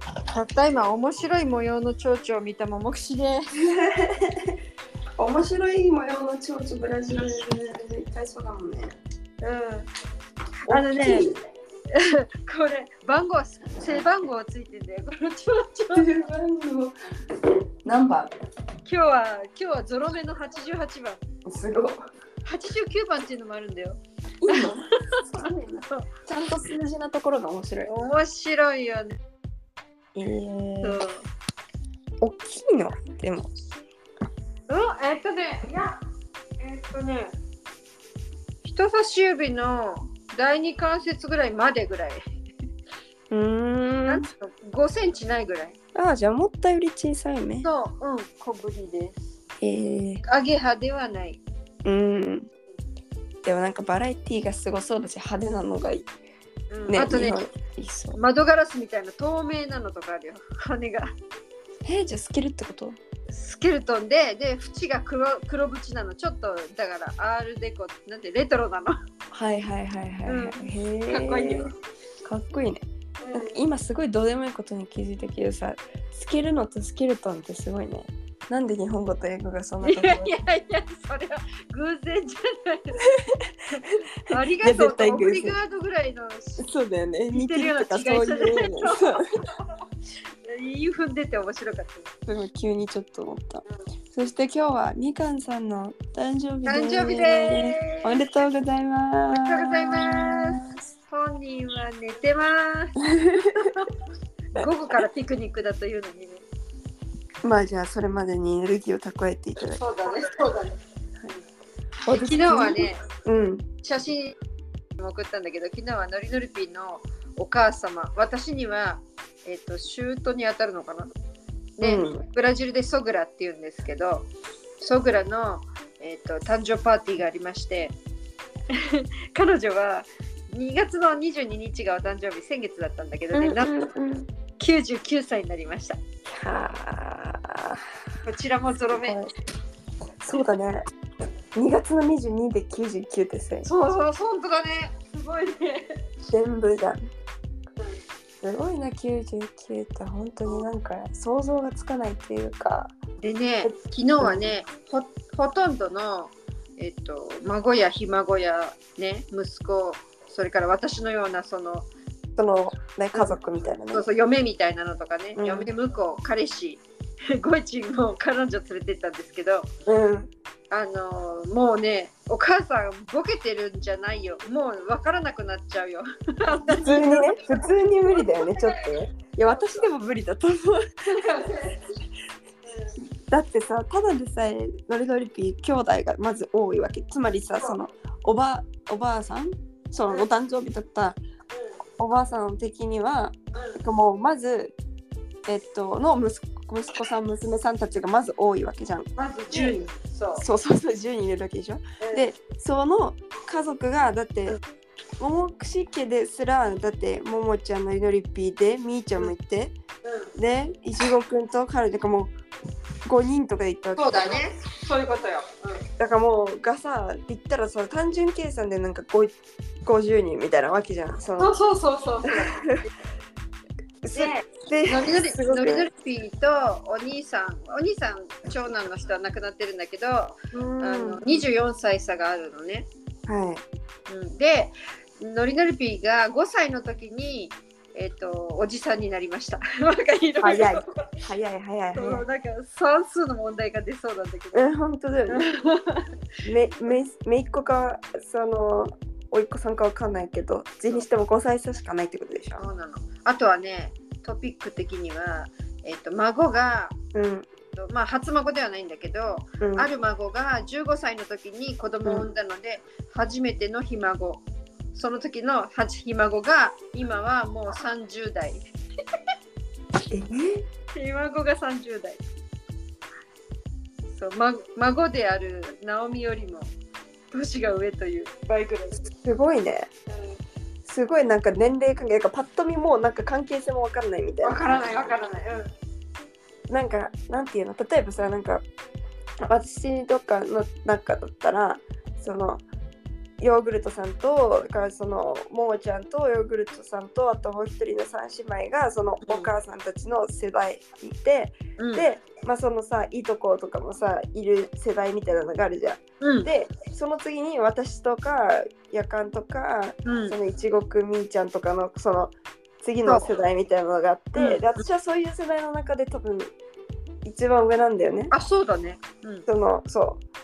たった今面白い模様の蝶々を見たももくしです。面白い模様の蝶々ブラジルでね、いっぱいそうだもんね。うん。あのね大きい、これ番号背番号ついてんだよ。この蝶々。 10番の何番今日は今日はゾロ目の八十八番、すごい。八十九番っていうのもあるんだよ。いいのすごいなちゃんと数字なところが面白い。面白いよね。えそー、う。大きいのでも。うん、えっとね、いや、えっとね、人差し指の第二関節ぐらいまでぐらい、うなーんん。つうの、5センチないぐらいああ、じゃあ思ったより小さいね。の、うん、小ぶりです。えー、アゲハではない。うん。でもなんかバラエティーがすごそうだし派手なのがいい。うんね、あとね日、本いいそう。窓ガラスみたいな透明なのとかあるよ、羽が。えー、じゃあスキルってことスケルトンで、で、縁が黒黒縁なの、ちょっとだからアールデコ、なんてレトロなの。はいはいはいはい、はいうんへーかっこいいよかっこいいね今すごいどうでもいいことに気づいたけどさスケルノとスケルトンってすごいねなんで日本語と英語がそんないことやいやいや、それは偶然じ ゃない。ありがとういや絶対とオ偶然ブリガードぐらいのそうだよね似似ててるようるなとか違いそじゃなういいうのねそう言い踏んでて面白かった。すごい急にちょっと思った、そして今日はみかんさんの誕生日です誕生日でおめでとうございますおめでとうございます本人は寝てま す。午後からピクニックだというのにね。まあじゃあそれまでにエネルギーを蓄えていただきそうだね、そうだね。昨昨日はね、うん写真も送ったんだけど、昨日はノリノリピーのお母様、私には、えっ、と、シュートに当たるのかなね、うんブラジルでソグラっていうんですけどソグラの、えー、と誕生パーティーがありまして 彼女は2月の22日がお誕生日先月だったんだけどね、なんとうんうん99歳になりましたはこちらもゾロ目ーそうだね2月の22で99ってさそうそう本当だねすごいね全部じゃんすごいな99って本当になんか想像がつかないっていうかでね昨日はねほほとんどの、えっと孫やひ孫や、ね、息子それから私のようなそのそのね家族みたいなねそうそう嫁みたいなのとかね、うん嫁向こう彼氏 ゴイチンも彼女連れてったんですけどうんあのーもうねお母さんボケてるんじゃないよもう分からなくなっちゃう よ普通にね普通に無理だよねちょっとねいや私でも無理だと思うだってさただでさえノリノリピー兄弟がまず多いわけつまりさそのおばおばあさんそのお誕生日とったおばあさん的にはもうまずえっとの息子息子さん娘さんたちがまず多いわけじゃんまず10人そうそうそうそう10人いるわけでしょでその家族がだって桃串家ですらだってももちゃんのいのりっぴーでみーちゃんもいて、でいちごくんと彼女がもう5人とかで行ったわけそうだねそういうことよ、だからもうがさって言ったらさ単純計算でなんかご50人みたいなわけじゃんそのそうそうそうそうすででノリノリすごくノリノリピーとお兄さんお兄さん長男の人は亡くなってるんだけど、うんあの24歳差があるのねはいうん、でノリノリピーが5歳の時に、えっとおじさんになりました なんかいろいろ早い早い早いそ早いうなんか算数の問題が出そうなんだけど、 うん本当だよねめめめいっ子かそのおいっ子さんかわかんないけど字にしても5歳差しかないってことでしょそうなのあとはねトピック的には、えっと孫が、うんまあ、初孫ではないんだけど、うんある孫が15歳の時に子供を産んだので、初めてのひ孫その時のはひ孫が今はもう30代えねひ孫が30代そう、ま、孫である直美よりも年が上という倍ぐらい、すごいねすごいなんか年齢関係がパッと見もうなんか関係性もわかんないみたいなからない、うん、なんかなんていうの例えばさなんか私とかの中だったらそのヨーグルトさんとだからそのももちゃんとヨーグルトさんとあともう一人の三姉妹がそのうおん母さんたちの世代で、うん、で、まあ、そのさいとことかもさいる世代みたいなのがあるじゃん。うん、でその次に私とかやかんとかうんそ、のいちごくみーちゃんとかのその次の世代みたいなのがあって、うんで私はそういう世代の中で多分一番上なんだよね。あ、そうだね。うん、そのそう